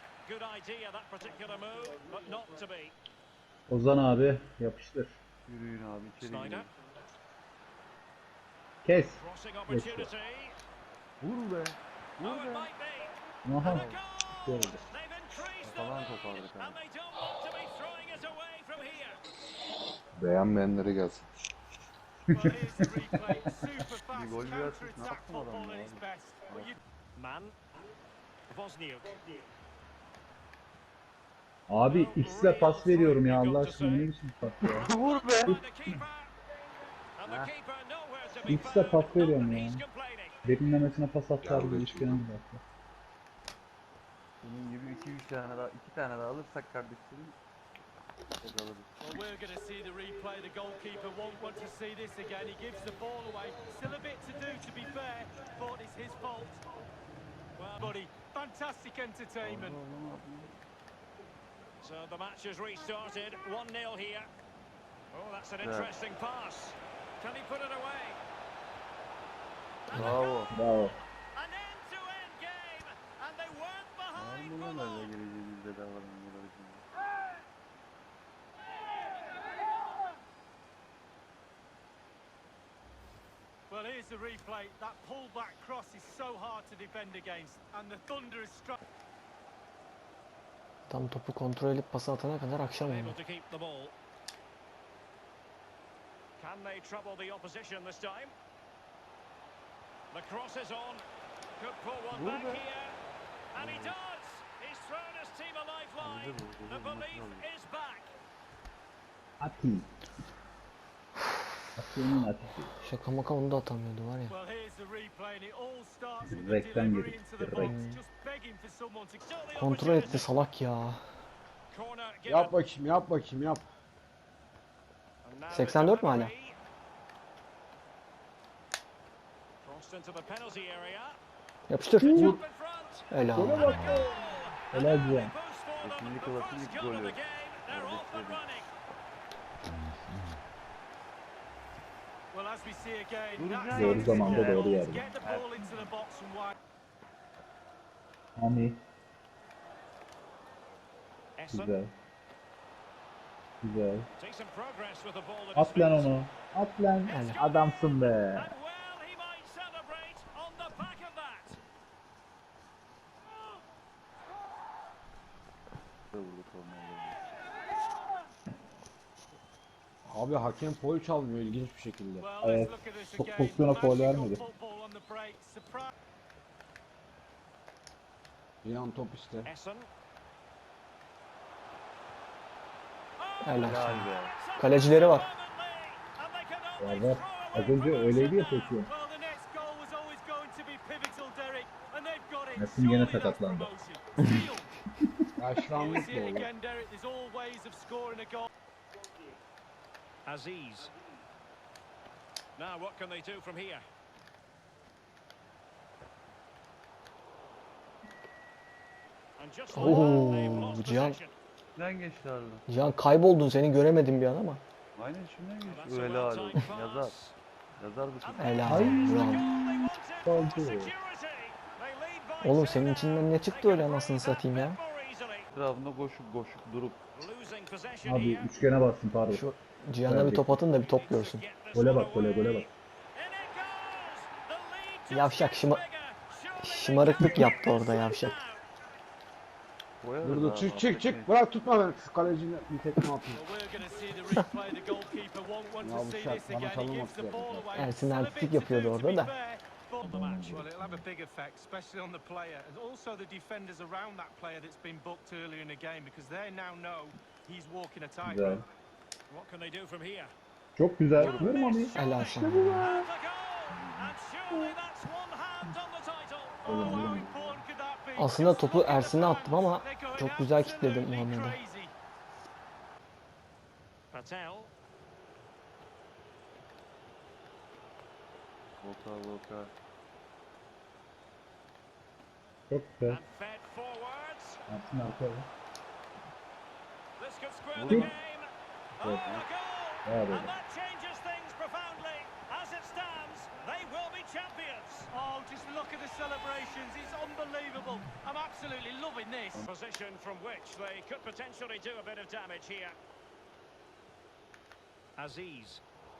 Ozan abi yapıştır. Yürüyün abi içeri girin. Kes. opportunity. Vur be. Oh, Vur it be. Aha. The Kafadan kopardık abi. Beğenmeyenlere gelsin. Bir gol bir assist, ne counter-attack yaptın adamı football at ya? its best. Well, you Man, Wozniak. Abi X'e pas veriyorum ya Allah aşkına ne biçim pas ya. Vur be. Found. pas veriyorum ya. Derinlemesine pas atlar gibi bir dakika. Bunun gibi 2-3 tane daha 2 tane daha alırsak kardeşlerim. Well, we're going to see the replay. The goalkeeper won't want to see this again. He gives the ball away. Still a bit to do, to be fair. Thought it's his fault. Well, buddy, fantastic entertainment. So the match has restarted. 1-0 here. Oh, that's an Yeah. interesting pass. Can he put it away? And no. Bravo. An end-to-end game, and they weren't behind for long. böyle geleceğiz bedavadan böyle şimdi. Well, here's the replay. That pull-back cross is so hard to defend against. And the Thunder is struck. Tam topu kontrol edip pas atana kadar akşam oldu. Can they trouble the opposition this time? The cross is on. Could pull one back here. And he does. He's thrown his team a lifeline. The belief is back. Ati. Ati'nin atisi. Şaka maka onu da atamıyordu var ya. Direkten the direkt. Kontrol etti salak ya. Yap bakayım yap bakayım yap. And now the 84 mu hala? Yapıştır. Front. Helal. Helal them. Kesinlikle first ilk golü. the game. They're off and running. Well, as we see again, Vuracak. that's Doğru zamanda doğru yerde. Get the ball into the box and wide. Ami. Essen Güzel. Güzel. at lan onu. At lan. Adamsın be. And well, he might celebrate on the back of that. Da vurdu kornerleri. Abi hakem foul çalmıyor ilginç bir şekilde. Evet, pozisyona faul Magical vermedi. Yan top işte. Helal. Be. Kalecileri var. Var Az önce öyleydi ya now. peki. Well, the next goal was always going to be pivotal, Derek, and they've got it. Yasin gene sakatlandı. Yaşlanmış see it bu oğlum. again, Derek. There's all ways of scoring a goal. Aziz. Now, what can they do from here? Oo, Cihan. Kimden geçti abi? Cihan kayboldun seni göremedim bir an ama. Aynen that's geçti. a Helal well-timed olsun. Yazar. Yazar bu çocuk. Helal. Bravo. Oğlum senin içinden ne çıktı öyle anasını satayım ya. Etrafında koşup koşup durup. Abi üçgene bassın pardon. Şu Cihan'a bir top atın da bir top görsün. Gole bak gole gole bak. Yavşak, şıma- şımarıklık yaptı orada yavşak. Dur çık çık çık. Bırak tutma beni. Şu kalecine bir tekme atayım. Ya bu şart bana ball away. Ersin artistik yapıyordu orada da. Well, it'll have a big effect, especially on the player, and also the defenders around that player that's been booked earlier in the game, because they now know he's walking a Güzel. tightrope. Çok güzel. Vur Mami. Helal sana. Oh, be? Aslında topu Ersin'e attım ama çok güzel kitledim Muhammed'e. Volta volta. Çok güzel. Ersin arkaya. This could square Vur. the game. Evet. a goal. Bravo. And that changes things profoundly. As it stands, they will be champions. Oh, just look at the celebrations. It's unbelievable. I'm absolutely loving this. Position from which they could potentially do a bit of damage here. Aziz.